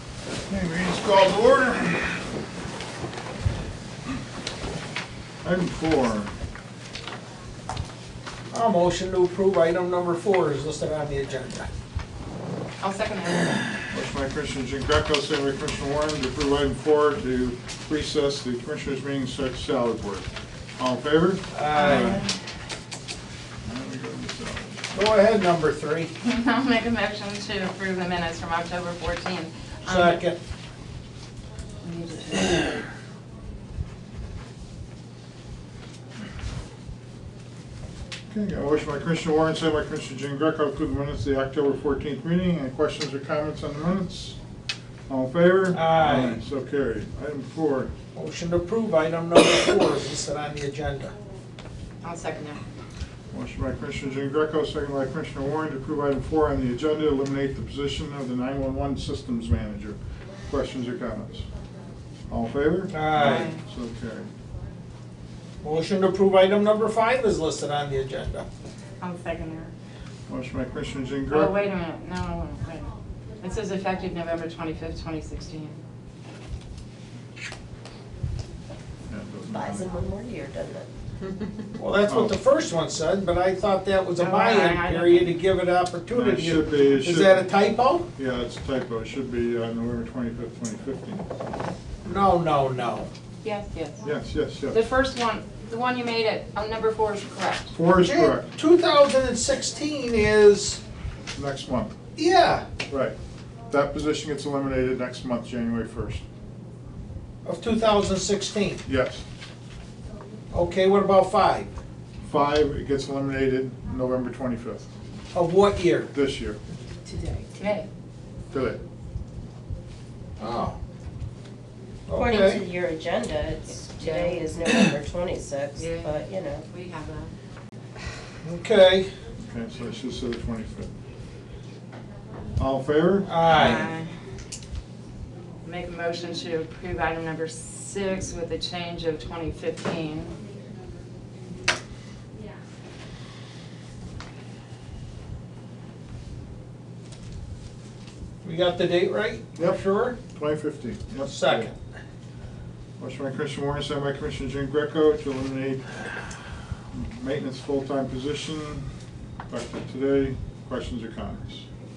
Okay, meeting's called to order. Item four. I'll motion to approve item number four is listed on the agenda. I'll second that. Motion by Commissioner Jean Greco, second by Commissioner Warren, to approve item four to recess the commissioners' meeting, start salad board. All in favor? Aye. Now we go to the salad. Go ahead, number three. I'll make a motion to approve the minutes from October 14th. Um, Second. we need to- Okay, got a motion by Commissioner Warren, second by Commissioner Jean Greco, to approve the minutes of the October 14th meeting. Any questions or comments on the minutes? All in favor? Aye. So carried. Item four. Motion to approve item number four is listed on the agenda. I'll second that. Motion by Commissioner Jean Greco, second by Commissioner Warren to approve item four on the agenda, eliminate the position of the 911 Systems Manager. Questions or comments? All in favor? Aye. So carried. Motion to approve item number five is listed on the agenda. I'll second that. Motion by Commissioner Jean Greco. Oh, wait a minute, no, wait. It says effective November 25th, 2016. Yeah, it Buys doesn't matter. them one more year, doesn't it? Well, that's what the Oh. first one said, but I thought that was a Oh, I- I- buy-in period to give it It opportunity. should be, it Is should- that a typo? Yeah, it's a typo. It should be uh, November 25th, 2015. No, no, no. Yes, yes. Yes, yes, The yes. first one, the one you made it, on number four is correct. Four is correct. Two thousand and sixteen is, Next month. yeah, Right. That position gets eliminated next month, January 1st. of two thousand and sixteen. Yes. Okay, what about five? Five, it gets eliminated November 25th, Of what year? this year. Today. Today. Today. Oh. According Okay. to your agenda, it's, today is November twenty-sixth, Yeah. but you know. We have a. Okay, Okay, so it's just the 25th. All in favor? aye. Make a motion to approve item number six with a change of 2015. We got the date right? Yep. Sure? 2015. Yep. Second. Motion by Commissioner Warren, second by Commissioner Jean Greco to eliminate maintenance full-time position effective today. Questions or comments?